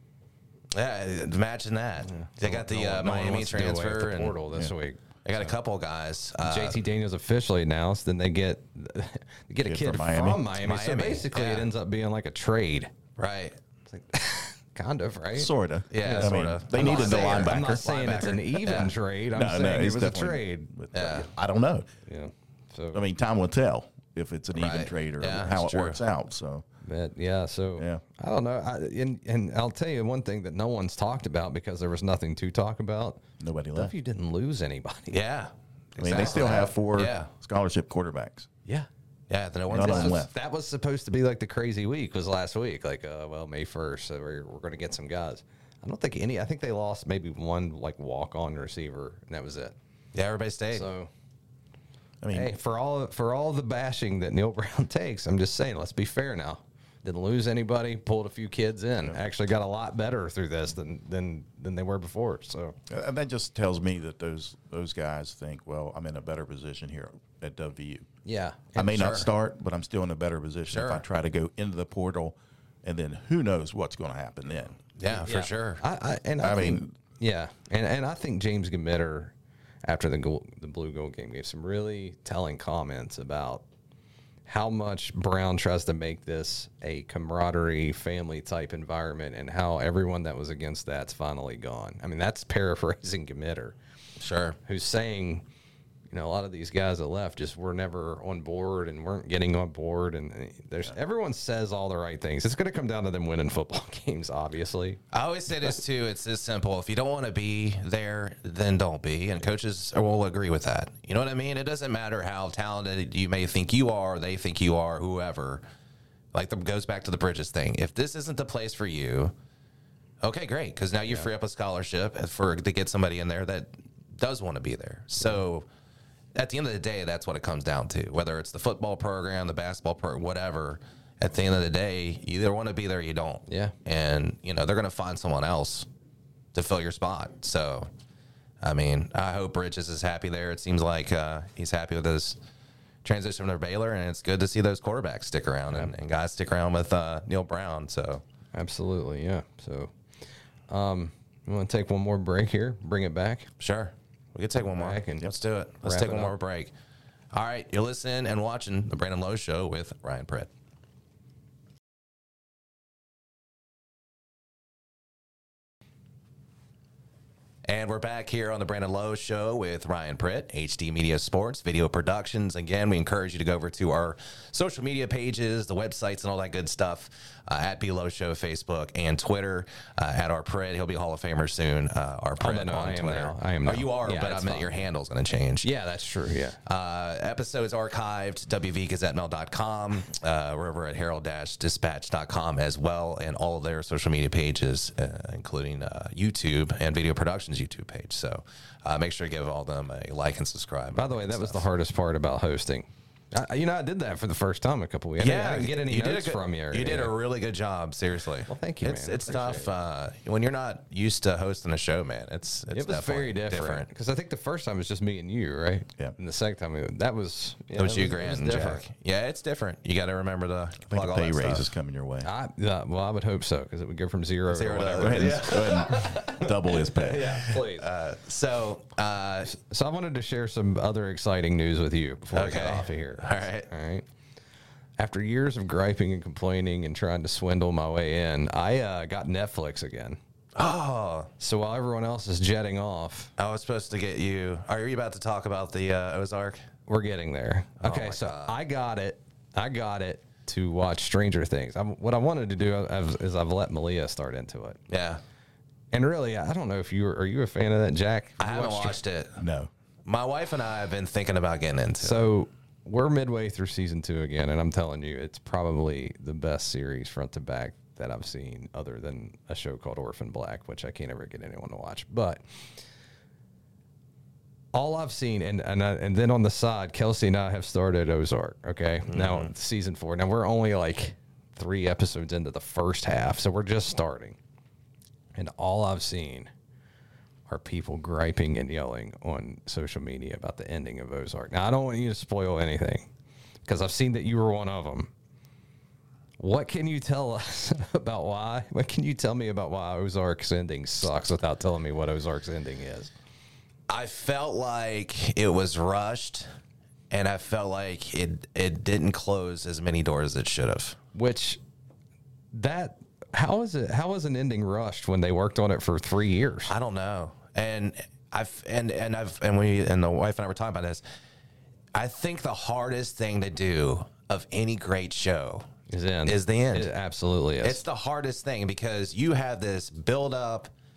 Yeah, uh, imagine that. They got the uh, No one Miami wants to do away with transfer the and portal this week. they got a couple guys. Uh, JT Daniels officially announced, then they get they get a Kid kid from Miami. from Miami. So Miami, basically, it yeah. ends up being like a trade. Right. It's like kind of right. Sorta. Yeah, I mean, sorta. they I'm needed not the saying- I'm linebacker. I'm not saying it's an even trade. I'm saying it he's was a definitely- trade. with- Yeah. uh, I don't know. Yeah. So I mean, time will tell if it's an even Right. trade or Yeah, how it that's true. works out. So But yeah, so Yeah. I don't know. I, and and I'll tell you one thing that no one's talked about because there was nothing to talk about. nobody left. W didn't lose anybody. Yeah. I mean, they still have four Yeah. scholarship quarterbacks. Yeah. Yeah. The no one's None of them left. left. That was supposed to be like the crazy week was last week. Like, uh, well, May first, so we're, we're going to get some guys. I don't think any. I think they lost maybe one like walk on receiver, and that was it. Yeah. Everybody stayed. So I mean, hey, for all for all the bashing that Neil Brown takes, I'm just saying, let's be fair now. Didn't lose anybody. Pulled a few kids in. Actually, got a lot better through this than than than they were before. So And uh, that just tells me that those those guys think, well, I'm in a better position here at WU. yeah, I may Sure. not start, but I'm still in a better position if I Sure. try to go into the portal, and then who knows what's going to happen then. Yeah, for sure. I, I and I, I mean, mean- yeah, and and I think James Gemitter, after the goal, the blue gold game, gave some really telling comments about how much Brown tries to make this a camaraderie, family type environment, and how everyone that was against that's finally gone. I mean, that's paraphrasing Gemitter, Sure. who's saying. You know, a lot of these guys that left just were never on board and weren't getting on board. And uh, there's everyone says all the right things. It's going to come down to them winning football games, obviously. I always say this too. It's this simple. If you don't want to be there, then don't be. And coaches will agree with that. You know what I mean? It doesn't matter how talented you may think you are, they think you are, whoever. Like the goes back to the Bridges thing. If this isn't the place for you, okay, great. Because now you free up a scholarship for to get somebody in there that does want to be there. So at the end of the day, that's what it comes down to. Whether it's the football program, the basketball program, whatever. At the end of the day, you either want to be there or you don't. Yeah. And, you know, they're going to find someone else to fill your spot. So, I mean, I hope Bridges is happy there. It seems like uh, he's happy with his transition from Baylor, and it's good to see those quarterbacks stick around and, and guys stick around with uh, Neil Brown. So, Absolutely, yeah. So, um, you want to take one more break here, bring it back. Sure. We could take one more. I can Let's do it. Let's wrap take it one up. more break. All right. You're listening and watching The Brandon Lowe Show with Ryan Pritt. And we're back here on The Brandon Lowe Show with Ryan Pritt, HD Media Sports, Video Productions. Again, we encourage you to go over to our social media pages, the websites, and all that good stuff uh, at B Lowe Show, Facebook, and Twitter uh, at our Pritt. He'll be a Hall of Famer soon. Uh, our Pritt no, on I am Twitter. now. I am Oh, now. you are, Yeah, but I that's meant fine. your handle's going to change. Yeah, that's true. Yeah, Uh, episodes archived, wvgazettemel.com. Uh, we're over at herald-dispatch.com as well, and all their social media pages, uh, including uh, YouTube and Video Productions YouTube page. So uh, make sure to give all them a like and subscribe. By the way, that was the hardest part about hosting. I, you know, I did that for the first time a couple weeks. Yeah, I didn't get any you did a notes good- from you. or You did a anything. really good job, seriously. Well, thank you, It's man. it's Appreciate tough uh, when you're not used to hosting a show, man. It's, it's It was definitely very different because I think the first time was just me and you, right? Yeah. And the second time it- that was yeah, It was you, it was Grant, and different. Jack. Yeah, it's different. You got to remember to I plug think a all pay that raise stuff. is coming your way. I, uh, well, I would hope so because it would go from zero, Zero to- to whatever. Go ahead, and- go ahead and double his pay. Yeah, please. So, uh, so I wanted to share some other exciting news with you before we get Okay. off of here. All right. All right. After years of griping and complaining and trying to swindle my way in, I uh, got Netflix again. oh, So while everyone else is jetting off, I was supposed to get you. Are you about to talk about the uh, Ozark? we're getting there. Oh Okay, so I got it. I got it to watch Stranger Things. I'm, what I wanted to do is- is I've let Malia start into it. Yeah, And really, I don't know if you were, are you a fan of that, Jack? I haven't watched it. No. My wife and I have been thinking about getting into. it. So we're midway through season two again, and I'm telling you, it's probably the best series front to back that I've seen, other than a show called Orphan Black, which I can't ever get anyone to watch. But all I've seen, and and, I, and then on the side, Kelsey and I have started Ozark. Okay, now season four. Now we're only like three episodes into the first half, so we're just starting, and all I've seen are people griping and yelling on social media about the ending of Ozark. Now, I don't want you to spoil anything because I've seen that you were one of them. What can you tell us about why? What can you tell me about why Ozark's ending sucks without telling me what Ozark's ending is? I felt like it was rushed, and I felt like it it didn't close as many doors as it should have. Which that how is it how is an ending rushed when they worked on it for three years? I don't know. And I've and and I've and we and the wife and I were talking about this. I think the hardest thing to do of any great show Is the end Is the end. It absolutely is. It's the hardest thing because you have this build up.